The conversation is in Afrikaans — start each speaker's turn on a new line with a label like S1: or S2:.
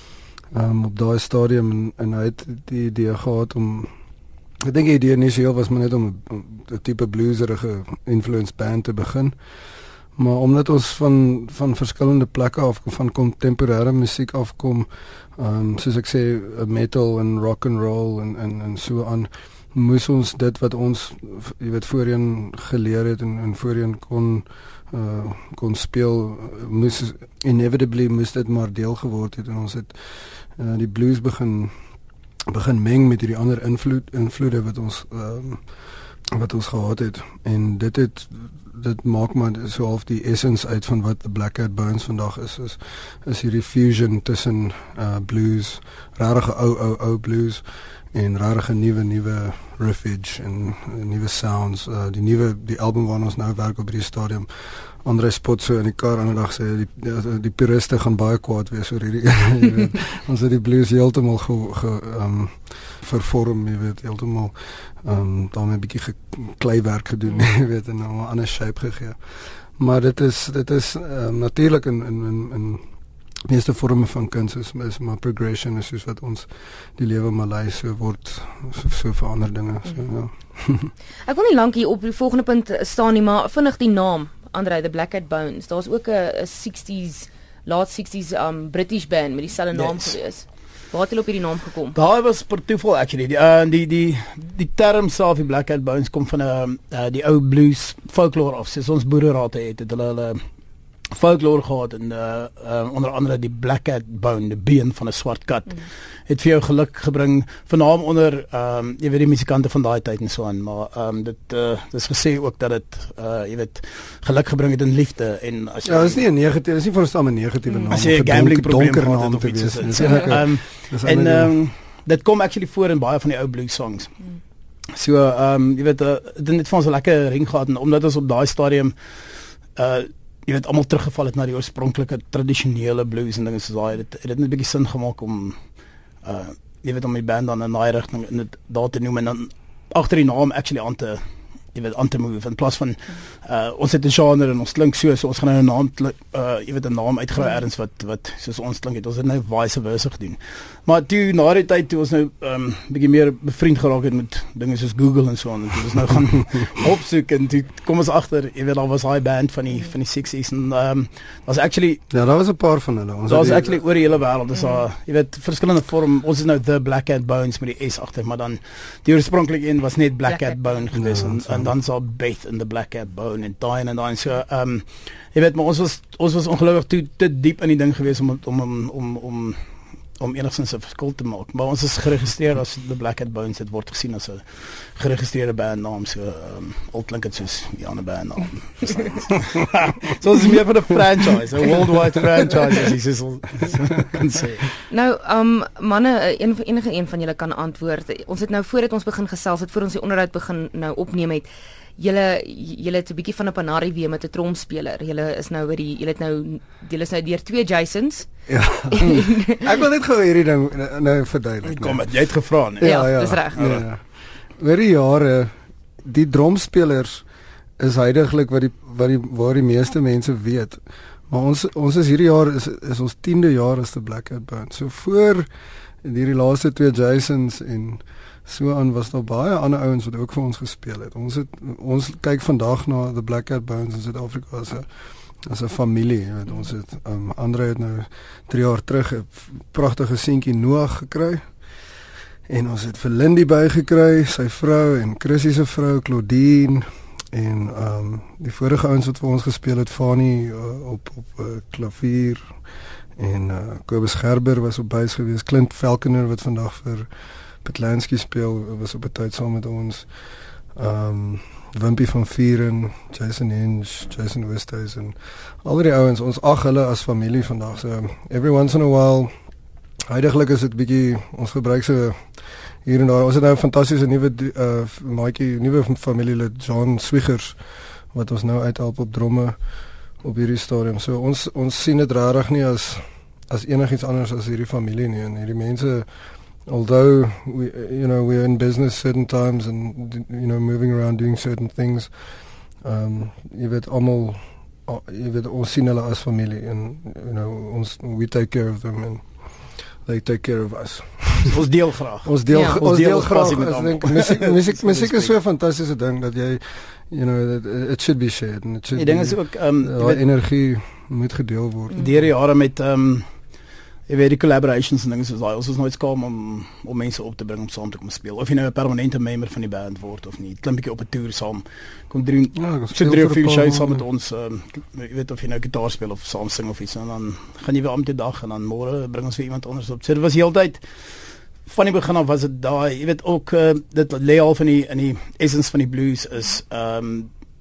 S1: um, op daai stadium en, en hy het die idee gehad om Ek dink die idee initieel was maar net om 'n tipe blueserige influence band te begin. Maar omdat ons van van verskillende plekke af van kontemporêre musiek afkom, ehm um, soos ek sê metal en rock and roll en en en so aan moes ons dit wat ons jy weet voorheen geleer het en en voorheen kon uh kon speel moes inevitably moes dit maar deel geword het en ons het uh, die blues begin begin meng met hierdie ander invloed invloede wat ons ehm um, wat ons gehad het. En dit het dit maak maar so half die essence uit van wat the Black Cat Bones vandag is is is hierdie fusion tussen uh blues, rarige ou ou ou blues en rarige nuwe nuwe riffage en nuwe sounds uh die nuwe die album waarna ons nou werk op hierdie stadium Andre spot so in die kar ander dag sê die die, die puriste gaan baie kwaad wees oor hierdie jy weet. Ons het die blues heeltemal ge, ge um vervorm jy weet heeltemal um daarmee 'n bietjie kleiwerk gedoen jy weet en 'n ander shape gegee. Maar dit is dit is um, natuurlik in in in in meeste forme van kuns is, is maar progression is soos wat ons die lewe maar lei so word so, so verander dinge so ja.
S2: Ek wil nie lank hier op die volgende punt staan nie, maar vinnig die naam Andre the Black Cat Bones. Daar's ook 'n 60s laat 60s um British band met dieselfde naam yes. gewees. Waar het hulle op hierdie naam gekom?
S3: Daar was per toeval actually. Die uh, die die die term self die Black Cat Bones kom van 'n uh, uh, die ou blues folklore of soos ons boererate het, het hulle hulle folklore gehad en uh, uh onder andere die black cat bone, die been van 'n swart kat. Mm. Het vir jou geluk gebring vernaam onder ehm um, jy weet die musikante van daai tyd en so aan, maar ehm um, dit uh dis gesê ook dat dit uh jy weet geluk gebring het in liefde en
S1: as jy Ja, dis nie 'n negatief, dis nie vir 'n stam 'n negatiewe
S3: naam. As jy 'n gambling probleem donker naam te wees. Ehm um, en ehm um, dit kom actually voor in baie van die ou blues songs. Mm. So ehm um, jy weet uh, dit het vir ons 'n lekker ring gehad en omdat ons op daai stadium uh jy weet almal teruggeval het na die oorspronklike tradisionele blues en dinge soos daai. Dit het dit net 'n bietjie sin gemaak om uh jy weet om die band dan in daai rigting in dit daar te noem en dan agter die naam actually aan te jy weet aan te move. In plaas van uh ons het 'n genre en ons klink so so ons gaan nou 'n naam uh jy weet 'n naam uitgrawe ja. ergens wat wat soos ons klink het. Ons het nou vice versa gedoen. Maar toe na die tyd toe ons nou um bietjie meer bevriend geraak het met dinge soos Google en so aan en toe ons nou gaan opsoek en toe kom ons agter jy weet daar was daai band van die van die 60s en um was actually
S1: ja daar was 'n paar van hulle.
S3: Ons was actually oor die hele wêreld. Daar ja. jy weet verskillende vorm. Ons is nou the black cat bones met die s agter maar dan die oorspronklike een was net black cat bone geweest ja, en, en dan sal Beth in the Black Cat Bone en daai en daai so ehm um, jy weet maar ons was ons was ongelukkig te, te diep in die ding gewees om om om om om om enigstens 'n verskil te maak. Maar ons is geregistreer as The Black Cat Bones. Dit word gesien as 'n geregistreerde bandnaam. So ehm um, al klink dit soos 'n ander bandnaam. so dis meer vir 'n franchise, 'n worldwide franchise as jy kan sê.
S2: Nou, ehm um, manne, een van enige een van julle kan antwoord. Ons het nou voordat ons begin gesels het, voor ons die onderhoud begin nou opneem het julle julle het 'n bietjie van 'n panari weer met 'n tromspeler. Julle is nou by die julle het nou julle is nou deur twee Jasons.
S1: Ja. ek wil net gou hierdie ding nou verduidelik.
S3: Kom, jy het gevra,
S2: nee. Ja, ja, dis reg. Ja.
S1: ja. Oor die jare die drumspelers is heidaglik wat die wat die waar die meeste mense weet. Maar ons ons is hierdie jaar is is ons 10de jaar as the Blackout Band. So voor hierdie laaste twee Jasons en so aan was daar baie ander ouens wat ook vir ons gespeel het. Ons het ons kyk vandag na the Black Cat Bones in Suid-Afrika as 'n as 'n familie, weet ons het um, Andre het nou 3 jaar terug 'n pragtige seentjie Noah gekry. En ons het vir Lindy bygekry, sy vrou en Chrissy se vrou Claudine en ehm um, die vorige ouens wat vir ons gespeel het, Fani uh, op op uh, klavier en uh, Kobus Gerber was op bys gewees, Clint Falconer wat vandag vir Petlansky speel was op 'n tyd saam met ons. Ehm um, Wimpy van Vieren, Jason Hinge, Jason Westhuizen. Al die ouens, ons ag hulle as familie vandag. So every once in a while Heidiglik is dit bietjie ons gebruik so hier en daar. Ons het nou 'n fantastiese nuwe uh maatjie, nuwe familielid John Swiggers wat ons nou uithelp op dromme op hierdie stadium. So ons ons sien dit regtig nie as as enigiets anders as hierdie familie nie en hierdie mense although we you know we're in business certain times and you know moving around doing certain things um jy weet almal jy weet ons sien hulle as familie en you know ons we take care of them and they take care of us.
S3: Ons deel graag.
S1: Ons deel ja. ons deel, deel graag ek dink musiek musiek musiek is so 'n fantastiese ding dat jy you know it, it should be shared and it should
S3: die ding is ook um
S1: energie moet gedeel word.
S3: deur die jare met um jy weet die collaborations en dinge soos daai. Ons is nooit skaam om om mense op te bring om saam te kom speel. Of jy nou 'n permanente member van die band word of nie. Klim bietjie op 'n toer saam. Kom doen ja, so drie of vier shows saam met ons um, jy weet of jy nou gitaar speel of saam sing of iets en dan gaan jy weer om te dag en dan môre bring ons weer iemand anders op. So dit was heeltyd van die begin af was dit daai jy weet ook uh, dit lê al van die in die essence van die blues is ehm um,